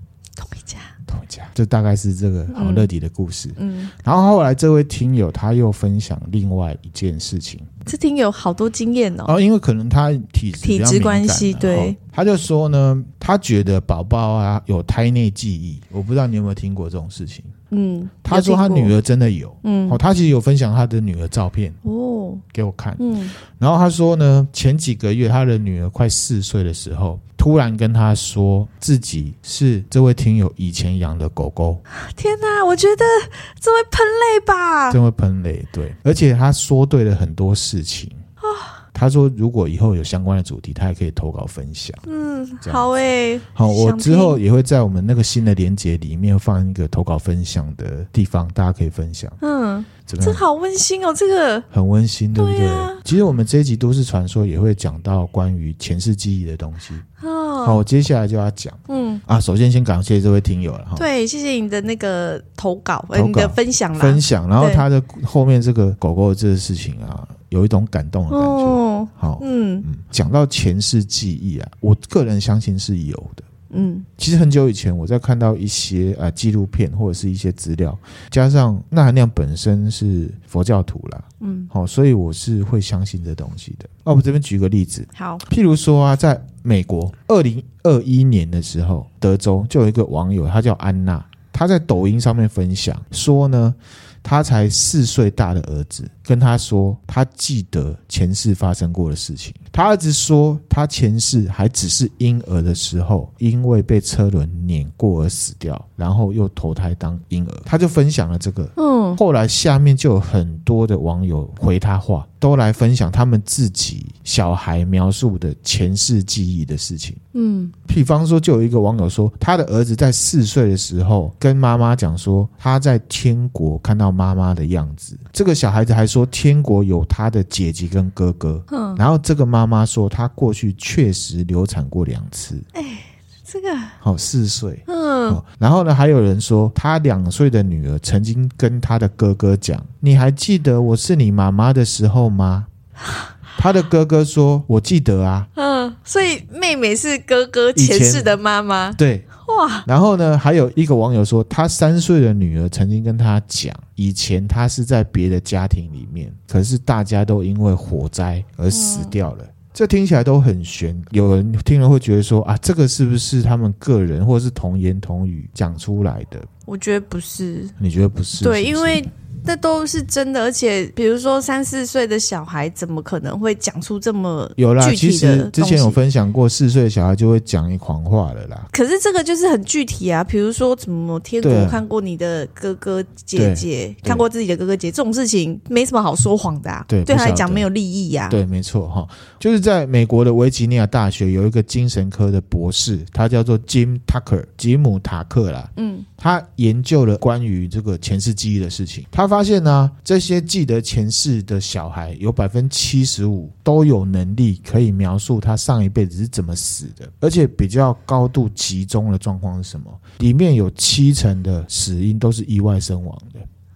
同一家。同一家，就大概是这个好乐迪的故事。嗯，然后后来这位听友他又分享另外一件事情，这听友好多经验哦。哦，因为可能他体质体质关系，对，他就说呢，他觉得宝宝啊有胎内记忆，我不知道你有没有听过这种事情。嗯，他说他女儿真的有，嗯，哦，他其实有分享他的女儿照片哦。给我看，嗯，然后他说呢，前几个月他的女儿快四岁的时候，突然跟他说自己是这位听友以前养的狗狗。天哪，我觉得这会喷泪吧？这会喷泪，对，而且他说对了很多事情啊。他说：“如果以后有相关的主题，他也可以投稿分享。”嗯，好诶、欸，好，我之后也会在我们那个新的连接里面放一个投稿分享的地方，大家可以分享。嗯，这好温馨哦，这个很温馨，对不对？其实我们这一集都市传说也会讲到关于前世记忆的东西。哦，好，我接下来就要讲。嗯啊，首先先感谢这位听友了哈。对，谢谢你的那个投稿，投稿你的分享啦，分享。然后他的后面这个狗狗的这个事情啊。有一种感动的感觉，哦、好，嗯嗯，讲到前世记忆啊，我个人相信是有的，嗯，其实很久以前我在看到一些啊纪录片或者是一些资料，加上那含亮本身是佛教徒啦，嗯，好，所以我是会相信这东西的。哦，我这边举个例子，好，譬如说啊，在美国二零二一年的时候，德州就有一个网友，他叫安娜，他在抖音上面分享说呢。他才四岁大的儿子跟他说，他记得前世发生过的事情。他儿子说，他前世还只是婴儿的时候，因为被车轮碾过而死掉，然后又投胎当婴儿。他就分享了这个。嗯，后来下面就有很多的网友回他话，都来分享他们自己小孩描述的前世记忆的事情。嗯，比方说，就有一个网友说，他的儿子在四岁的时候跟妈妈讲说，他在天国看到妈妈的样子。这个小孩子还说，天国有他的姐姐跟哥哥。嗯，然后这个妈妈说，她过去确实流产过两次。哎，这个好四岁。嗯，然后呢，还有人说，他两岁的女儿曾经跟他的哥哥讲：“你还记得我是你妈妈的时候吗？” 他的哥哥说：“我记得啊。”嗯，所以妹妹是哥哥前世的妈妈。对，哇。然后呢，还有一个网友说，他三岁的女儿曾经跟他讲，以前他是在别的家庭里面，可是大家都因为火灾而死掉了。嗯，这听起来都很悬。有人听了会觉得说啊，这个是不是他们个人或者是童言童语讲出来的？我觉得不是。你觉得不是？对，是是因为。那都是真的，而且比如说三四岁的小孩，怎么可能会讲出这么有啦？其实之前有分享过，四岁的小孩就会讲一狂话了啦。可是这个就是很具体啊，比如说怎么天国看过你的哥哥姐姐，看过自己的哥哥姐姐，这种事情没什么好说谎的啊。对，对他来讲没有利益呀。对，没错哈，就是在美国的维吉尼亚大学有一个精神科的博士，他叫做 Jim Tucker，吉姆塔克啦。嗯。他研究了关于这个前世记忆的事情，他发现呢、啊，这些记得前世的小孩有百分之七十五都有能力可以描述他上一辈子是怎么死的，而且比较高度集中的状况是什么？里面有七成的死因都是意外身亡的。